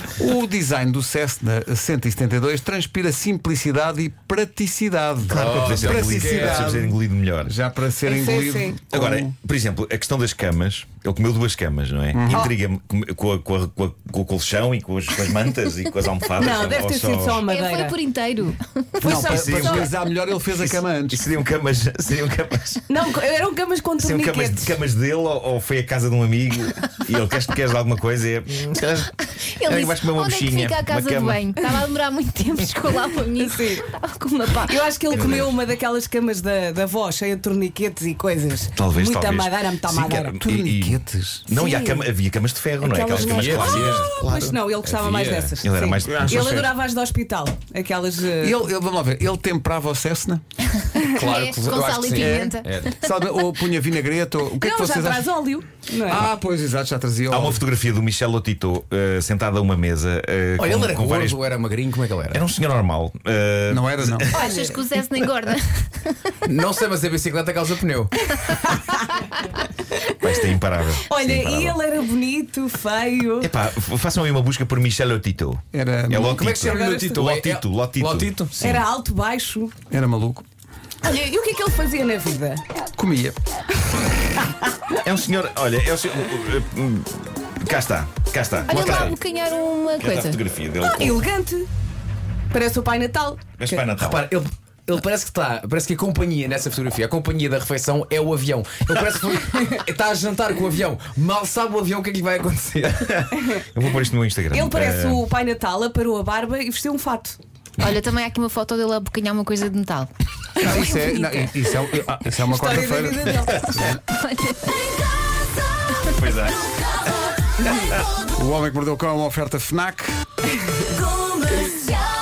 o design do Cessna 172 transpira simplicidade e praticidade. Claro que eu podia ser engolido, deve ser praticidade. engolido melhor. Já para ser Sim, sim, engolido. sim. com- Agora, por exemplo, a questão das camas, ele comeu duas camas, não é? Intriga-me com, com, a- com, a- com, a- com o colchão e com as, com as mantas e com as almofadas. Não, deve Ou ter sido só a É, foi madeira. por inteiro. Foi não, só- para, sim, para sim. realizar melhor, ele fez a cama E antes. seriam camas, seriam camas, Não, eram camas com seriam camas, torniquetes. camas dele ou, ou foi a casa de um amigo e ele queres, queres alguma coisa? E é, "Hum, se calhar- Ele Olha, disse, vais comer uma onde é que mexinha, fica a uma casa de cama." banho? Estava a demorar muito tempo, chegou lá o amigo. Sim. Estava com uma pá. Eu acho que ele comeu uma daquelas camas da, da avó, cheia de torniquetes e coisas. Talvez, muita talvez. madeira, muita Sim, madeira. cara, Torniquetes? Não, e há Sim. cama- havia camas de ferro, não é? Aquelas camas Havia, clássicas. havia. Mas não, ele gostava mais é- Havia. dessas. Ele era sim. mais- mais Ele sério. adorava as do hospital, aquelas. eh, Ele, ele- vamos lá ver, ele temperava o Cessna? Claro É, que com eu acho sal que e sim. pimenta. É, é. Sabe, ou punha vinagrete? Ou, o que é que não, já vocês traz acham? óleo. Não é? Ah, pois, exato, já trazia Há uma óleo. fotografia do Michel Lotito eh, sentado a uma mesa. eh, Olha, com, ele era com gordo várias... ou era magrinho? Como é que ele era? Era um senhor normal. eh, Não era, não. Achas que o César nem engorda? Não sei, mas a bicicleta causa pneu. Pá, isto é imparável. Olha, Isto é e imparável. ele era bonito, É feio. Epá, f- façam aí uma busca por Michel Lotito. Era, É Como é que se chama Agora o Tito? estou- Lotito, Lotito. Lotito? Sim. Era alto, baixo. era maluco. Olha, e o que é que ele fazia na vida? Comia. É um senhor. Olha, é o senhor. hum, Cá está, cá está. Olha cá lá, está. abocanhar uma Cá está a coisa. fotografia dele. Ah, com- elegante. Parece o Pai Natal. Mas para é Natal. Repara, ele, ele parece que está. Parece que a companhia nessa fotografia, a companhia da refeição é o avião. Ele parece que foi- está a jantar com o avião. Mal sabe o avião o que é que lhe vai acontecer. Eu vou pôr isto no meu Instagram. Ele parece Eh, É. o Pai Natal, aparou a barba e vestiu um fato. Olha, também há aqui uma foto dele a abocanhar uma coisa de metal. Não, isso, é, não, isso, é, ah, isso é uma História da vida quarta-feira. dele. Pois é. O Homem que Mordeu o Cão é uma oferta FNAC.